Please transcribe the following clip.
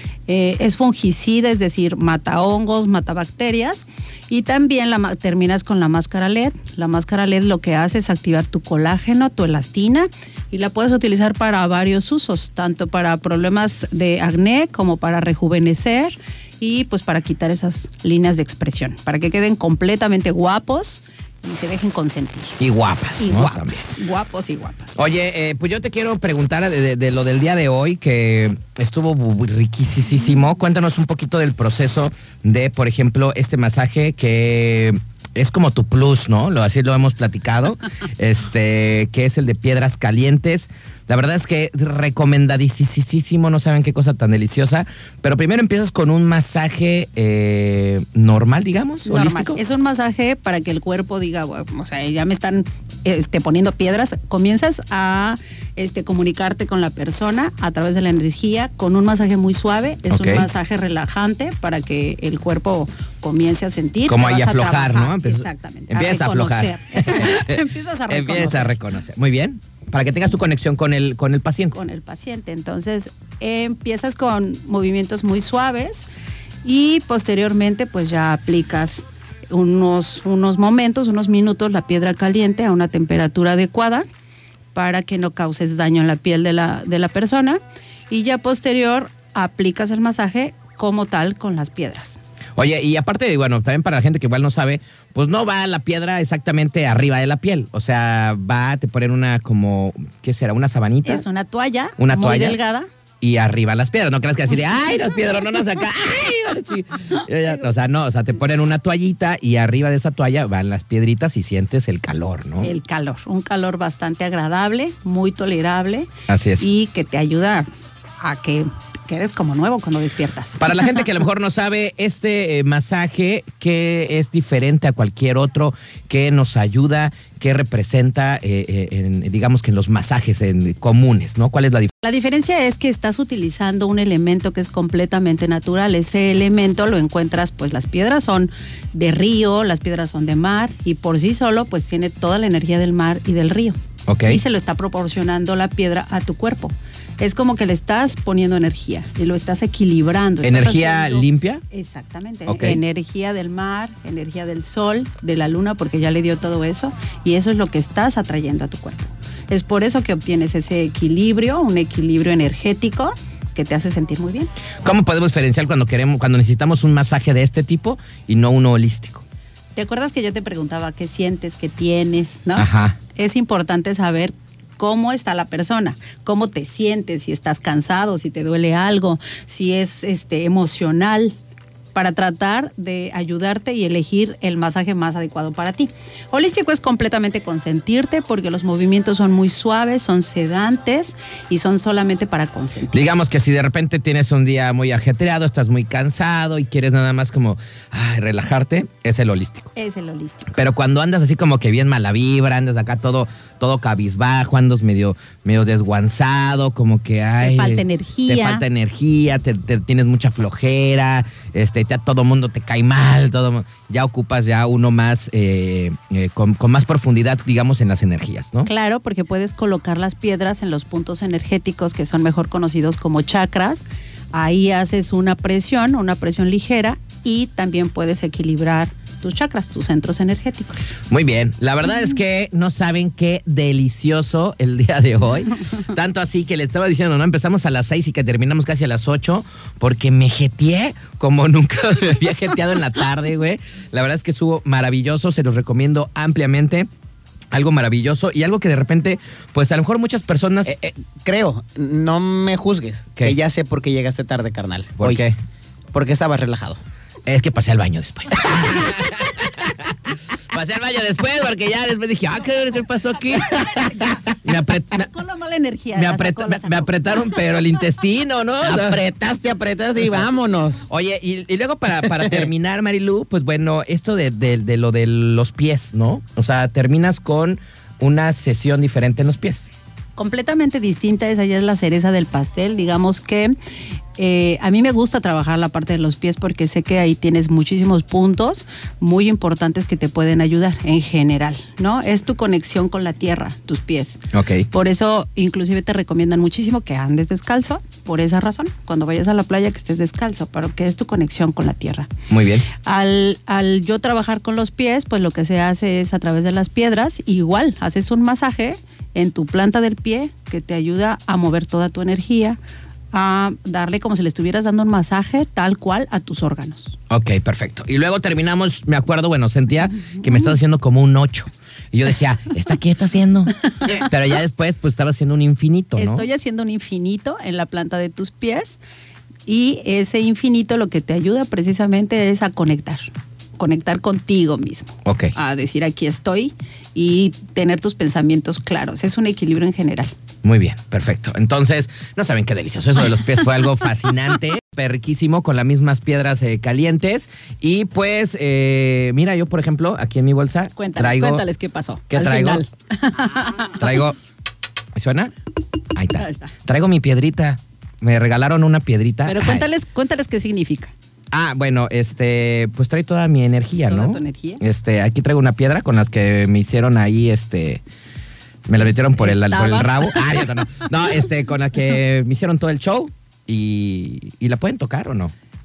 eh, es fungicida, es decir, mata hongos, mata bacterias y también la ma- terminas con la máscara LED. La máscara LED lo que hace es activar tu colágeno, tu elastina y la puedes utilizar para varios usos, tanto para problemas de acné como para rejuvenecer y pues para quitar esas líneas de expresión, para que queden completamente guapos y se dejen consentir. Y guapas. Y ¿no? guapas, Ah, También. guapos y guapas. Oye, eh, pues yo te quiero preguntar de, de- de lo del día de hoy, que estuvo bu- bu- riquisísimo. Cuéntanos un poquito del proceso de, por ejemplo, este masaje que es como tu plus, ¿no? Lo, así lo hemos platicado, este, que es el de piedras calientes. La verdad es que es recomendadísimo, no saben qué cosa tan deliciosa. Pero primero empiezas con un masaje eh, normal, digamos, Normal. holístico. Es un masaje para que el cuerpo diga, "Guau, o sea, ya me están este, poniendo piedras. Comienzas a este, comunicarte con la persona a través de la energía con un masaje muy suave. Es Ok. un masaje relajante para que el cuerpo comience a sentir. Como Te ahí vas aflojar, trabajar. ¿no? Empiezas- Exactamente. Empiezas a, aflojar. reconocer. Empiezas a reconocer. Empiezas a reconocer. Muy bien. Para que tengas tu conexión con el, con el paciente. con el paciente. Entonces empiezas con movimientos muy suaves y posteriormente pues ya aplicas unos, unos momentos, unos minutos la piedra caliente a una temperatura adecuada para que no causes daño en la piel de la, de la persona y ya posterior aplicas el masaje como tal con las piedras. Oye, y aparte, bueno, también para la gente que igual no sabe, pues no va la piedra exactamente arriba de la piel. O sea, va, te ponen una como, ¿qué será? Una sabanita. Es una toalla Una muy toalla. delgada. Y arriba las piedras. No creas que así de, ay, las piedras no nos acá. Ay, ahora sí". Ya, ya, O sea, no, o sea, te ponen una toallita y arriba de esa toalla van las piedritas y sientes el calor, ¿no? El calor, un calor bastante agradable, muy tolerable. Así es. Y que te ayuda a que quedes como nuevo cuando despiertas. Para la gente que a lo mejor no sabe, este eh, masaje que es diferente a cualquier otro, que nos ayuda, que representa, eh, eh, en, digamos que en los masajes en, comunes, ¿no? ¿Cuál es la diferencia? La diferencia es que estás utilizando un elemento que es completamente natural. Ese elemento lo encuentras, pues las piedras son de río, las piedras son de mar y por sí solo pues tiene toda la energía del mar y del río. Ok. Y se lo está proporcionando la piedra a tu cuerpo. Es como que le estás poniendo energía y lo estás equilibrando. estás ¿Energía haciendo- limpia? Exactamente. Ok. Energía del mar, energía del sol, de la luna, porque ya le dio todo eso. Y eso es lo que estás atrayendo a tu cuerpo. Es por eso que obtienes ese equilibrio, un equilibrio energético que te hace sentir muy bien. ¿Cómo podemos diferenciar cuando queremos, cuando necesitamos un masaje de este tipo y no uno holístico? ¿Te acuerdas que yo te preguntaba qué sientes, qué tienes, no? Ajá. Es importante saber cómo está la persona, cómo te sientes, si estás cansado, si te duele algo, si es este emocional para tratar de ayudarte y elegir el masaje más adecuado para ti. Holístico es completamente consentirte porque los movimientos son muy suaves, son sedantes y son solamente para consentir. Digamos que si de repente tienes un día muy ajetreado, estás muy cansado y quieres nada más como ay, relajarte, es el holístico. Es el holístico. Pero cuando andas así como que bien mala vibra, andas acá todo, todo cabizbajo, andas medio, medio desguanzado, como que ay, falta energía. Te falta energía, te, te- tienes mucha flojera, este, ya todo mundo te cae mal, todo mu- ya ocupas ya uno más eh, eh, con, con más profundidad, digamos, en las energías, ¿no? Claro, porque puedes colocar las piedras en los puntos energéticos que son mejor conocidos como chakras. Ahí haces una presión, una presión ligera y también puedes equilibrar tus chakras, tus centros energéticos. Muy bien, la verdad es que no saben qué delicioso el día de hoy. Tanto así que le estaba diciendo, no empezamos a las 6 y que terminamos casi a las 8 porque me jeteé como nunca me había jeteado en la tarde, güey. La verdad es que estuvo maravilloso, se los recomiendo ampliamente. Algo maravilloso y algo que de repente, pues a lo mejor muchas personas... Eh, eh, creo, no me juzgues, ¿Qué? que ya sé por qué llegaste tarde, carnal. ¿Por Hoy. qué? Porque estabas relajado. Es que pasé al baño después. pasé al baño después porque ya después dije, ah, ¿qué, qué pasó aquí? Me apret- me- Con la mala energía. me, la apret- sacó, la me, me sacó. apretaron, pero el intestino, ¿no? O sea, Apretaste, apretaste y vámonos. Oye, y, y luego para, para terminar, Marilu, pues bueno, esto de, de- de lo de los pies, ¿no? O sea, terminas con una sesión diferente en los pies. completamente distinta, esa ya es la cereza del pastel, digamos que eh, a mí me gusta trabajar la parte de los pies porque sé que ahí tienes muchísimos puntos muy importantes que te pueden ayudar en general, ¿no? Es tu conexión con la tierra, tus pies. Ok. Por eso inclusive te recomiendan muchísimo que andes descalzo, por esa razón, cuando vayas a la playa que estés descalzo, pero que es tu conexión con la tierra. Muy bien. Al, al yo trabajar con los pies, pues lo que se hace es a través de las piedras, igual haces un masaje en tu planta del pie que te ayuda a mover toda tu energía, a darle como si le estuvieras dando un masaje tal cual a tus órganos. Ok, perfecto. Y luego terminamos, me acuerdo, bueno, sentía que me estaba haciendo como un 8. Y yo decía, ¿esta qué está haciendo? Pero ya después, pues estaba haciendo un infinito, ¿no? Estoy haciendo un infinito en la planta de tus pies y ese infinito lo que te ayuda precisamente es a conectar. conectar contigo mismo. Ok. A decir aquí estoy y tener tus pensamientos claros. Es un equilibrio en general. Muy bien, perfecto. Entonces, no saben qué delicioso. Eso de los pies fue algo fascinante, fue riquísimo, con las mismas piedras eh, calientes. Y pues, eh, mira, yo, por ejemplo, aquí en mi bolsa Cuéntales, traigo. cuéntales qué pasó. ¿Qué al traigo? final. Traigo. ¿Me suena? Ahí está. Ahí está. Traigo mi piedrita. Me regalaron una piedrita. Pero Ah, Ay. cuéntales, cuéntales qué significa. Ah, bueno, este, pues trae toda mi energía, Toda ¿no? tu energía. Este, aquí traigo una piedra con las que me hicieron ahí, este, me la metieron por el, por el Estaba. rabo. Ah, ya, no, no, este, con la que me hicieron todo el show y, y la pueden tocar o no.